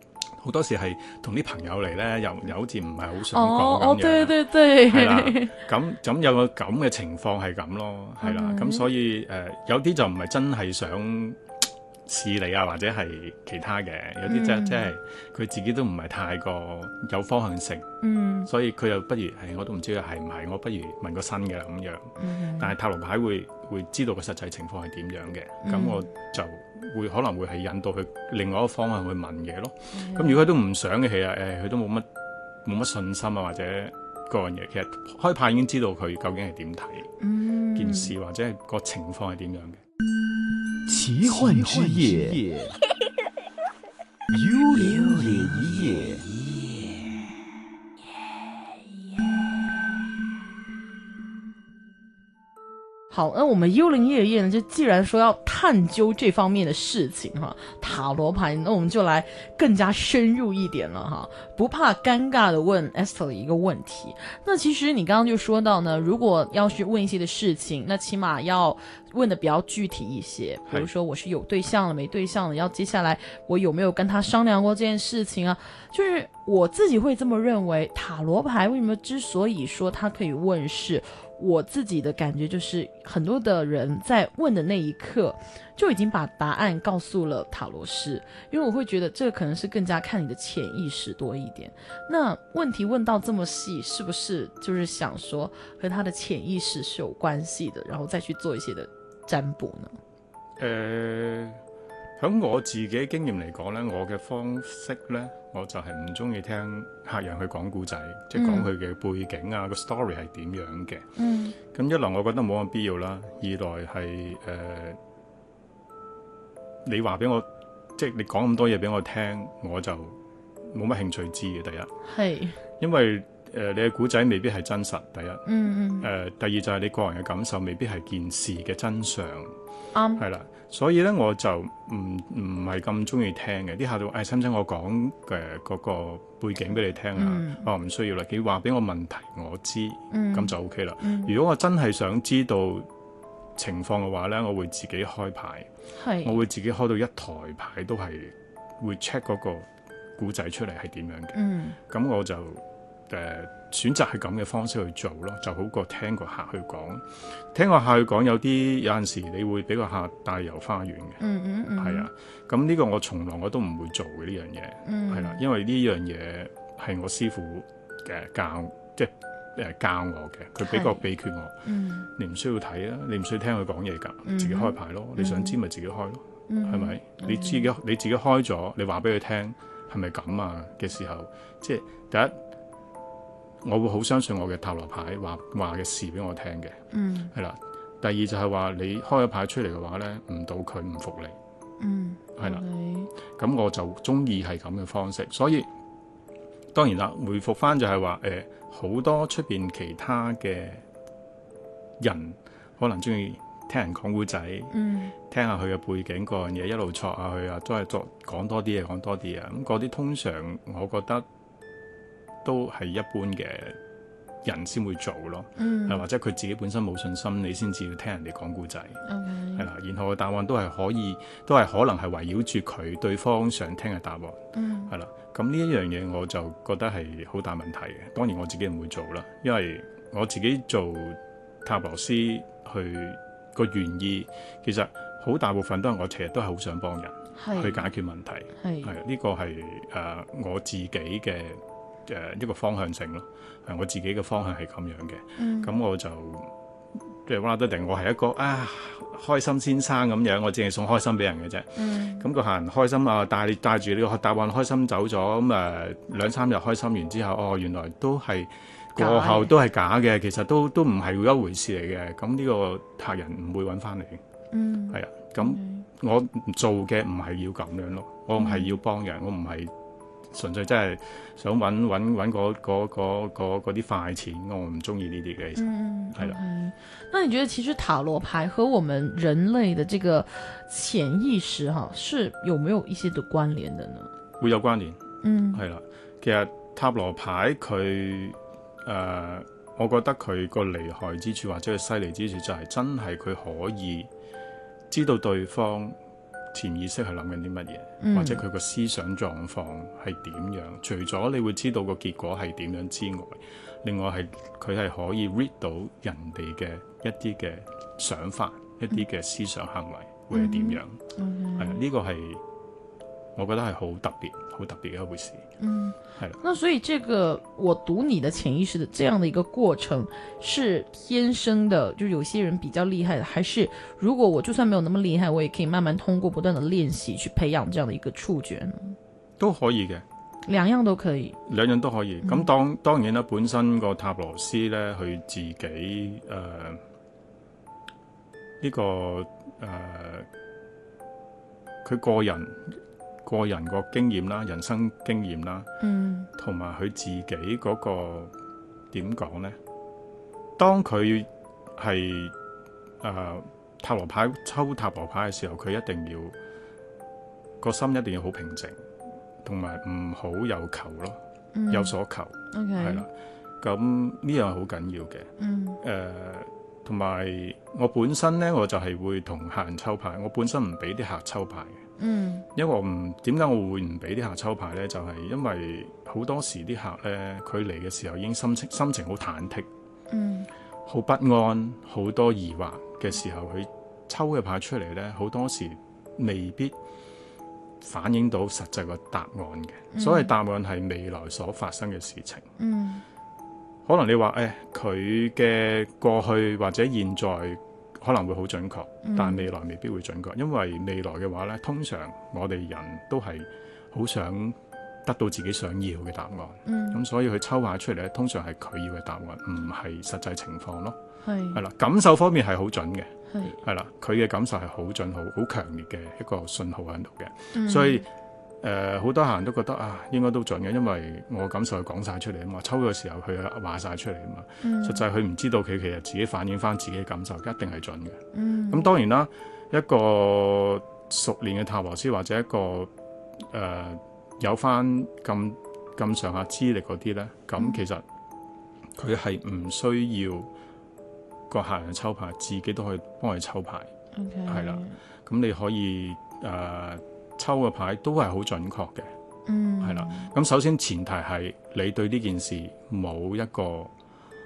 好多時係同啲朋友嚟咧，又又好似唔係好想哦哦講，咁對樣。對對，係啦，咁咁有個咁嘅情況係咁咯，係啦，嗯咁所以誒、有啲就唔係真係想嘖試你啊，或者係其他嘅，有啲即係嗯即係佢自己都唔係太過有方向性。 嗯，所以佢又不如係我都唔知佢係唔係，我不如問個新嘅啦咁樣。嗯但係塔羅牌會會知道個實際情況係點樣嘅，咁、嗯我就會可能會係引導佢另外一個方向去問嘢咯。嗯咁、如果佢都唔想嘅，其實誒佢、都冇乜冇乜信心啊，或者嗰樣嘢，其實開牌已經知道佢究竟係點睇嗯件事，或者係個情況係點樣嘅。奇幻之夜，幽灵夜。好，那我们幽灵夜夜呢，就既然说要探究这方面的事情哈，塔罗牌，那我们就来更加深入一点了哈。不怕尴尬的问 Esther 一个问题，那其实你刚刚就说到呢，如果要是问一些的事情，那起码要问的比较具体一些，比如是说我是有对象了没对象了，要接下来我有没有跟他商量过这件事情啊？就是我自己会这么认为，塔罗牌为什么之所以说它可以问世，我自己的感觉就是，很多的人在问的那一刻就已经把答案告诉了塔罗师，因为我会觉得这个可能是更加看你的潜意识多一点。那问题问到这么细，是不是就是想说和他的潜意识是有关系的，然后再去做一些的占卜呢？誒、呃喺我自己經驗嚟講咧，我嘅方式咧，我就係唔中意聽客人去講故仔，即係講佢嘅背景啊，個 story 係點樣嘅。嗯咁一來我覺得冇咁必要啦，二來係呃誒、你話俾我，即係你講咁多嘢俾我聽，我就冇乜興趣知嘅。第一，系，因為誒、呃你嘅古仔未必係真實。第一，誒、嗯嗯，呃第二就係你個人嘅感受未必係件事嘅真相，啱，係啦。所以咧我就唔唔係咁中意聽嘅。啲客就話：，誒、哎使唔使我講嘅嗰個背景俾你聽嗯啊？我話唔需要啦，你話俾我問題我知，咁、嗯，就 O K 啦。嗯，如果我真係想知道情況嘅話咧，我會自己開牌。我系，會自己開到一台牌都係會 check 嗰個古仔出嚟係點樣嘅，嗯，咁我就誒、呃、選擇係咁嘅方式去做咯，就好過聽個客去講。聽個客去講有啲有陣時你會俾個客帶遊花園嘅，嗯嗯嗯，係、啊，咁呢個我從來我都唔會做嘅呢樣嘢，嗯，係啦、因為呢樣嘢係我師傅嘅教，即係誒教我嘅，佢俾個係秘訣我，嗯，你唔需要睇啊，你唔需要聽佢講嘢㗎，嗯自己開牌咯，你想知咪自己開咯。嗯，係咪？嗯你自己你自己開咗，你話俾佢聽係咪咁啊嘅時候，即係第一，我會好相信我嘅塔羅牌話話嘅事俾我聽嘅，嗯係啦。第二就係話你開咗牌出嚟嘅話咧，唔到佢唔服你，嗯，係啦。 OK，咁我就中意係咁嘅方式，所以當然啦，回覆翻就係話誒，好、多出邊其他嘅人可能中意聽人講古仔。嗯聽下佢嘅背景嗰樣嘢，一路戳下佢啊，都係作講多啲嘢，講多啲嘢。啊咁嗰啲通常我覺得都係一般嘅人先會做咯，嗯係、或者佢自己本身冇信心，你先至要聽人哋講故仔，係，OK，啦。然後個答案都係可以，都係可能係圍繞住佢對方想聽嘅答案，嗯，係啦。咁呢一樣嘢我就覺得係好大問題嘅。當然我自己唔會做啦，因為我自己做塔羅斯去個原意，其實好大部分都係我其實都係好想幫人係，去解決問題，係，係呢個係誒、呃我自己嘅誒、呃一個方向性咯，係我自己嘅方向係咁樣嘅，嗯，咁我就即係話得定我係一個啊開心先生咁樣，我淨係送開心俾人嘅啫。嗯，咁個客人開心啊，帶帶住呢個答案開心走咗，咁誒兩三日開心完之後，哦原來都係假過嘅後都係假嘅，其實都都唔係一回事嚟嘅。咁呢個客人唔會揾翻你，嗯，係啊。咁我做嘅唔係要咁樣咯，我唔係要幫人，我唔係純粹真係想揾揾揾嗰嗰嗰嗰嗰啲快錢，我唔中意呢啲嘅。其實嗯，係啦 OK。那你觉得其实塔罗牌和我们人类的这个潜意识哈、是有没有一些的关联的呢？會有關聯。嗯係啦，其實塔羅牌佢誒、呃我覺得佢個厲害之處或者佢犀利之處就係真係佢可以知道對方潛意識係諗緊啲乜嘢，嗯或者佢個思想狀況係點樣。除咗你會知道個結果係點樣之外，另外係佢係可以 read 到人哋嘅一啲嘅想法、一啲嘅思想行為嗯會係點樣。係啊， ，OK，呢個係我覺得係好特別、好特別嘅一回事。嗯係啦，那所以这个我读你的潜意识的这样的一个过程是天生的，就有些人比较厉害的，还是如果我就算没有那么厉害，我也可以慢慢通过不断的练习去培养这样的一个触觉呢？都可以嘅，两样都可以。兩樣都可以。咁、嗯當當然啦，本身個塔羅斯咧，佢自己誒呢、個誒佢、個人個人個經驗啦、人生經驗啦，嗯同埋佢自己嗰、個點講咧？當佢係誒塔羅牌抽塔羅牌嘅時候，佢一定要個心一定要好平靜，同埋唔好有求咯。嗯，有所求， OK，係啦，。咁呢樣好緊要嘅。嗯誒、同埋我本身呢，我就係會同客人抽牌。我本身唔俾啲客抽牌嘅，嗯因為我唔點解我會唔俾啲客抽牌呢？就係、因為好多時啲客呢，佢嚟嘅時候已經心情心情好忐忑、嗯好不安、好多疑惑嘅時候，佢抽嘅牌出嚟呢，好多時未必反映到實際個答案嘅。所謂答案係未來所發生嘅事情。嗯可能你話誒佢嘅過去或者現在可能會好準確，嗯但未來未必會準確，因為未來嘅話呢，通常我哋人都係好想得到自己想要嘅答案，咁、嗯，所以佢抽牌出嚟呢，通常係佢要嘅答案，唔係實際情況咯。係係啦，感受方面係好準嘅，係係啦，佢嘅感受係好準、好好強烈嘅一個信號喺度嘅，嗯所以誒好多客人都覺得啊，應該都準嘅，因為我感受佢講晒出嚟啊嘛，抽嘅時候佢話晒出嚟啊嘛，嗯實際佢唔知道佢其實自己反映翻自己嘅感受，一定係準嘅。嗯咁當然啦，一個熟練嘅塔羅師或者一個誒、呃有翻咁咁上下資歷嗰啲咧，咁其實佢係唔需要個客人抽牌，自己都可以幫佢抽牌。 OK 係啦，咁你可以誒、呃抽嘅牌都係好準確嘅。嗯係啦，咁首先前提係你對呢件事冇一個